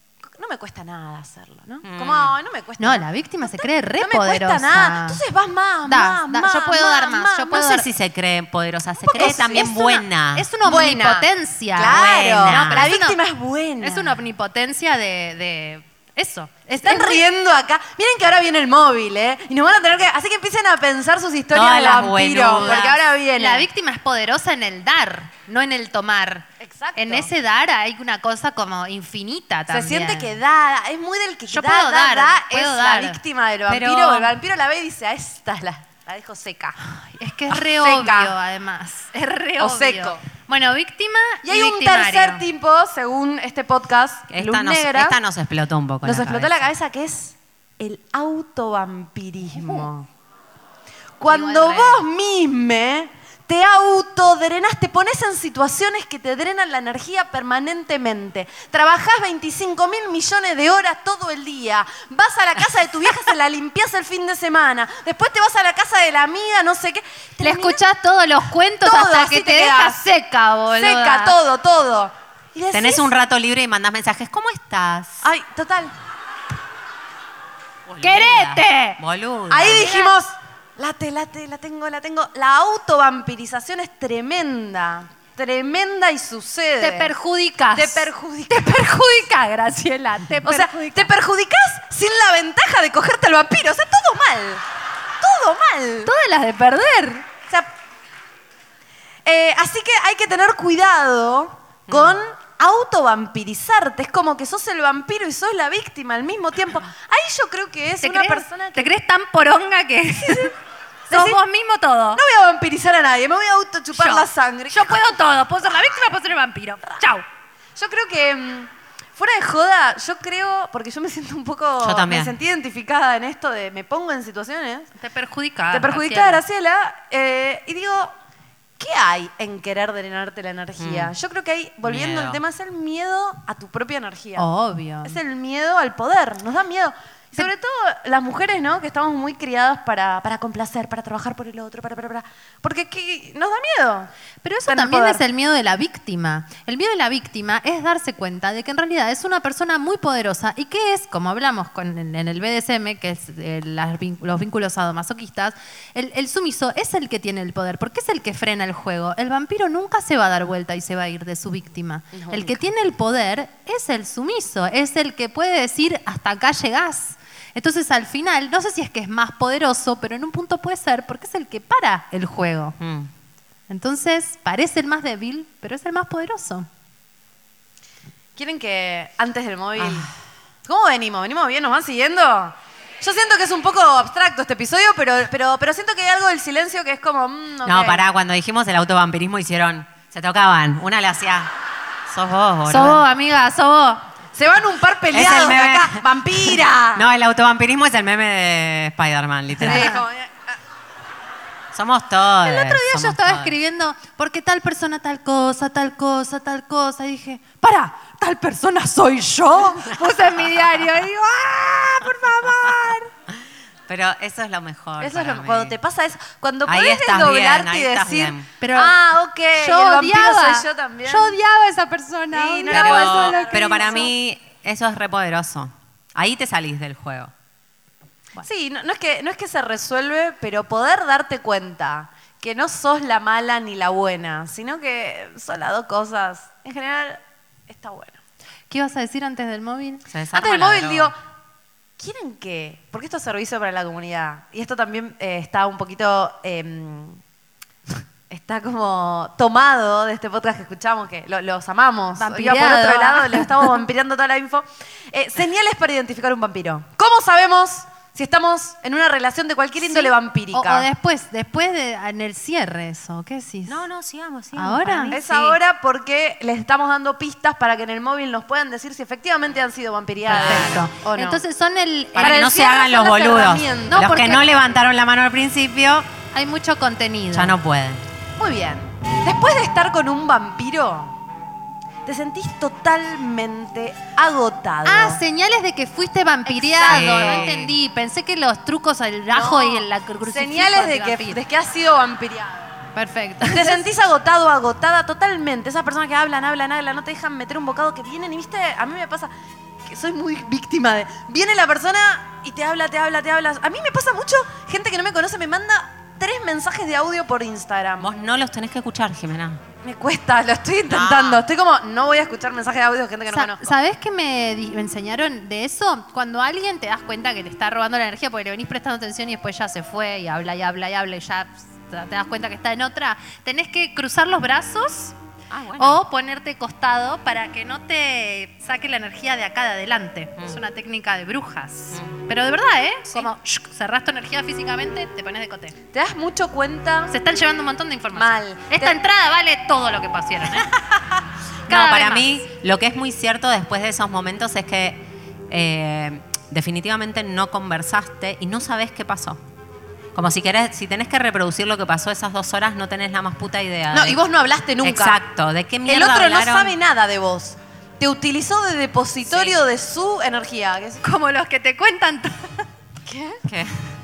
no me cuesta nada hacerlo, ¿no? Mm. Como, "Ay, no me cuesta No, nada". la víctima se cree re no me poderosa. cuesta nada. Entonces vas más, Da, más, da, más, yo puedo dar más, yo puedo No sé dar- si se cree poderosa, se poco cree sí. también Es una- buena. Es una Buena. omnipotencia. Claro, Buena. No, pero la Es una- víctima es buena. Es una omnipotencia de, de eso. Es- Están es muy- riendo acá. Miren que ahora viene el móvil, ¿eh? Y nos van a tener que. Así que empiecen a pensar sus historias Todas de las vampiro. buenudas. Porque ahora viene. La víctima es poderosa en el dar, no en el tomar. Exacto. En ese dar hay una cosa como infinita se también. siente que da, es muy del que Yo da, da, puedo dar, da, puedo es dar. la víctima del Pero- vampiro, o el vampiro la ve y dice, a esta la, la dejo seca. Es que es re Seca. obvio, además. Es re O obvio. seco. Bueno, víctima Y hay un victimario. tercer tipo, según este podcast, Luz Esta nos, Negra, esta nos explotó un poco. nos explotó la cabeza, que es el autovampirismo. Cuando Igual re. vos mismo te autodrenás, te pones en situaciones que te drenan la energía permanentemente. Trabajás 25 mil millones de horas todo el día. Vas a la casa de tu vieja, se la limpias el fin de semana. Después te vas a la casa de la amiga, no sé qué. Le Terminás escuchás todos los cuentos todo, hasta así que te, deja quedás. seca, boludo. Seca, todo, todo. Y decís, Tenés un rato libre y mandás mensajes. ¿Cómo estás? Ay, total. Boluda. ¡Querete! Boluda. Ahí dijimos, late, late, la tengo, la tengo. La autovampirización es tremenda, tremenda y sucede. Te perjudicas. Te perjudicas. Te perjudicas, Graciela. Te o sea, te perjudicas sin la ventaja de cogerte al vampiro. O sea, todo mal. Todo mal. Todas las de perder. O sea, eh, así que hay que tener cuidado con autovampirizarte. Es como que sos el vampiro y sos la víctima al mismo tiempo. Ahí yo creo que es ¿Te, una crees, persona que... te crees tan poronga que sos Decís, vos mismo todo. No voy a vampirizar a nadie, me voy a autochupar Yo. la sangre. Yo puedo todo. Puedo ser la víctima, puedo ser el vampiro. Chau. Yo creo que, mm, fuera de joda, yo creo, porque yo me siento un poco. Yo también. Me sentí identificada en esto de me pongo en situaciones. Te perjudicas. te perjudica Graciela. eh, y digo, ¿qué hay en querer drenarte la Mm. energía? Yo creo que hay, volviendo Miedo. al tema, es el miedo a tu propia energía. Obvio. Es el miedo al poder, nos da miedo. Y sobre todo las mujeres, ¿no? Que estamos muy criadas para, para complacer, para trabajar por el otro, para, para, para. Porque ¿qué? nos da miedo. Pero eso Tener también poder. es el miedo de la víctima. El miedo de la víctima es darse cuenta de que en realidad es una persona muy poderosa y que es, como hablamos con, en, en el BDSM, que es eh, las vin- los vínculos sadomasoquistas, el, el sumiso es el que tiene el poder, porque es el que frena el juego. El vampiro nunca se va a dar vuelta y se va a ir de su víctima. el que tiene el poder es el sumiso, es el que puede decir hasta acá llegás. Entonces al final, no sé si es que es más poderoso, pero en un punto puede ser porque es el que para el juego. Mm. Entonces, parece el más débil, pero es el más poderoso. ¿Quieren que antes del móvil? Ah. ¿Cómo venimos? ¿Venimos bien? ¿Nos van siguiendo? Yo siento que es un poco abstracto este episodio, pero, pero, pero siento que hay algo del silencio que es como. mm, No, ok. pará, cuando dijimos el autovampirismo hicieron. Se tocaban. Una le hacía. Sos vos, boludo. Sos vos, amiga, sos vos. Se van un par Es peleados el de meme. acá. ¡Vampira! No, el autovampirismo es el meme de Spider-Man, Sí, literal. Ah. como- Somos todos. El otro día yo estaba escribiendo, porque tal persona tal cosa, tal cosa, tal cosa, y dije, ¡para! ¿Tal persona soy yo? Puse en mi diario y digo, ¡ah! ¡Por favor! Pero eso es lo mejor. Eso es lo para que mí. cuando te pasa eso. Cuando Ahí podés estás bien, desdoblarte ahí y estás decir, bien. Pero ah, ok, y el yo vampiro odiaba. soy yo también. Yo odiaba a esa persona. Sí, no odiaba era eso bueno. de Pero, lo que pero para hizo. mí eso es repoderoso. Ahí te salís del juego. Sí, no, no es que, no es que se resuelve, pero poder darte cuenta que no sos la mala ni la buena, sino que son las dos cosas. En general, está bueno. ¿Qué ibas a decir antes del móvil? Se desarma Antes del la móvil droga. digo, ¿quieren que? Porque esto es servicio para la comunidad. Y esto también eh, está un poquito... eh, está como tomado de este podcast que escuchamos, que lo- los amamos. Iba por Vampireado. otro lado, le estamos vampirando toda la info. Eh, señales para identificar un vampiro. ¿Cómo sabemos si estamos en una relación de cualquier índole Sí. vampírica? O, o después, después de, en el cierre eso, ¿qué decís? No, no, sigamos, sigamos. ¿Ahora? Es sí. ahora porque les estamos dando pistas para que en el móvil nos puedan decir si efectivamente han sido vampiriadas. Perfecto. o no. Entonces son el... Para que el no se cierre hagan son los las boludos. herramientas. No, los porque- que no levantaron la mano al principio Hay mucho contenido. ya no pueden. Muy bien. Después de estar con un vampiro, te sentís totalmente agotado. Ah, señales de que fuiste vampiriado. Exacto. No entendí. Pensé que los trucos, el ajo y el la cru- crucifijo Señales de que, antivampiro. de que has sido vampiriado. Perfecto. Te sentís agotado, agotada totalmente. Esas personas que hablan, hablan, hablan, no te dejan meter un bocado que vienen y viste, a mí me pasa que soy muy víctima de. Viene la persona y te habla, te habla, te habla. A mí me pasa mucho, gente que no me conoce me manda tres mensajes de audio por Instagram. Vos no los tenés que escuchar, Jimena. Me cuesta, lo estoy intentando. Estoy como, no voy a escuchar mensajes de audio de gente que no Ah. Sa- conozco. ¿Sabés qué me, di- me enseñaron de eso? Cuando alguien te das cuenta que te está robando la energía porque le venís prestando atención y después ya se fue y habla y habla y habla y ya pss, te das cuenta que está en otra, tenés que cruzar los brazos o ponerte costado para que no te saque la energía de acá de adelante. Mm. Es una técnica de brujas. Pero de verdad, ¿eh? Como shuk, cerrás tu energía físicamente, te pones de cote. ¿Te das mucho cuenta? Se están llevando un montón de información. Mal. Esta Te- entrada vale todo lo que pusieron, ¿eh? Cada no, vez para más. mí lo que es muy cierto después de esos momentos es que eh, definitivamente no conversaste y no sabes qué pasó. Como si querés, si tenés que reproducir lo que pasó esas dos horas, no tenés la más puta idea. No, de- y vos no hablaste nunca. Exacto, ¿de qué El mierda otro no hablaron? sabe nada de vos. Te utilizó de depositorio de su energía. que es- Como los que te cuentan todo. ¿Qué?